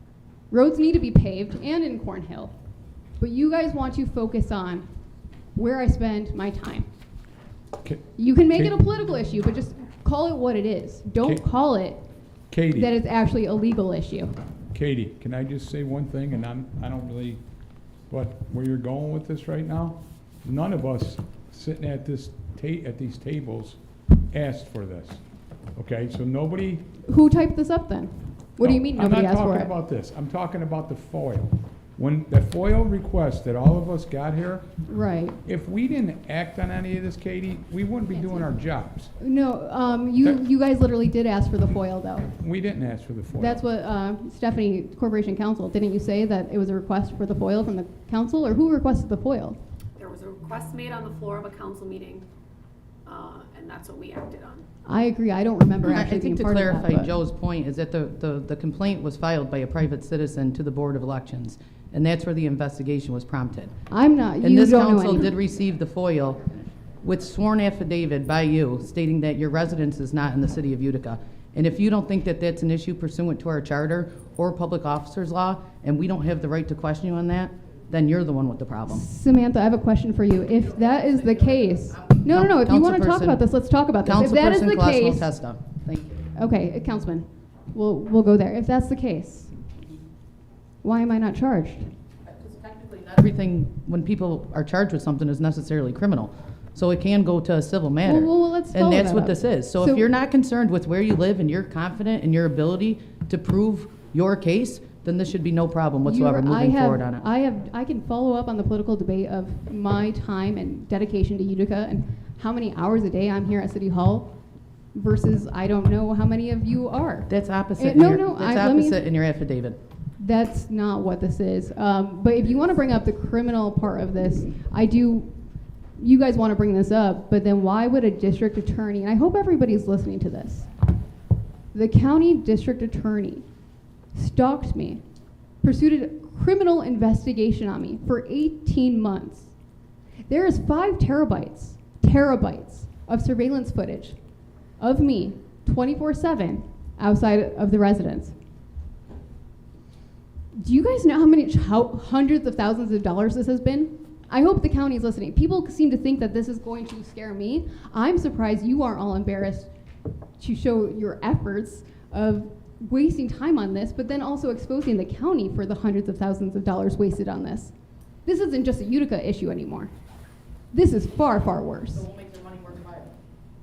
roads need to be paved, and in Cornhill. But you guys want to focus on where I spend my time. Ca- You can make Ca- it a political issue, but just call it what it is. Don't Ca- call it that Katie, it's actually a legal issue. Katie, can I just say one thing, and I'm, I don't really, but where you're going with this right now, none of us sitting at this ta, at these tables asked for this, okay? So nobody. Who typed this up then? What do you No, mean nobody asked I'm for not talking it? about this, I'm talking about the FOIL. When the FOIL request that all of us got here, Right. if we didn't act on any of this, Katie, we wouldn't be doing our jobs. No, um, you, That- you guys literally did ask for the FOIL though. We didn't ask for the FOIL. That's what uh, Stephanie, Corporation Counsel, didn't you say that it was a request for the FOIL from the council, or who requested the FOIL? There was a request made on the floor of a council meeting, uh, and that's what we acted on. I agree, I don't remember I I actually being think to part of that. clarify but- Joe's point is that the, the, the complaint was filed by a private citizen to the Board of Elections, and that's where the investigation was prompted. I'm not, And you this don't know council anything. did receive the FOIL with sworn affidavit by you stating that your residence is not in the city of Utica. And if you don't think that that's an issue pursuant to our charter or public officers law, and we don't have the right to question you on that, then you're the one with the problem. Samantha, I have a question for you. If that is the case, no, no, no, if you want to talk Councilperson- about this, let's talk about this. If that is Councilperson the Colasmo case, Testa, thank you. okay, uh, Councilman, we'll, we'll go there. If that's the case, why am I not charged? Not everything, when people are charged with something, is necessarily criminal. So it can go to a civil matter. Well, well, let's follow And that's that what up. this is. So So- if you're not concerned with where you live and you're confident in your ability to prove your case, then this should be no problem whatsoever You're- I moving have- forward on it. I have, I can follow up on the political debate of my time and dedication to Utica and how many hours a day I'm here at City Hall versus I don't know how many of you are. That's Eh, opposite, in no, your- no, I- that's let me- opposite in your affidavit. That's not what this is. Um, but if you want to bring up the criminal part of this, I do. You guys want to bring this up, but then why would a district attorney? And I hope everybody's listening to this. The county district attorney stalked me, pursued a criminal investigation on me for 18 months. There is five terabytes, terabytes of surveillance footage of me 24 7 outside of the residence. Do you guys know how many how hundreds of thousands of dollars this has been? I hope the county's listening. People seem to think that this is going to scare me. I'm surprised you aren't all embarrassed to show your efforts of wasting time on this, but then also exposing the county for the hundreds of thousands of dollars wasted on this. This isn't just a Utica issue anymore. This is far, far worse. make their money worthwhile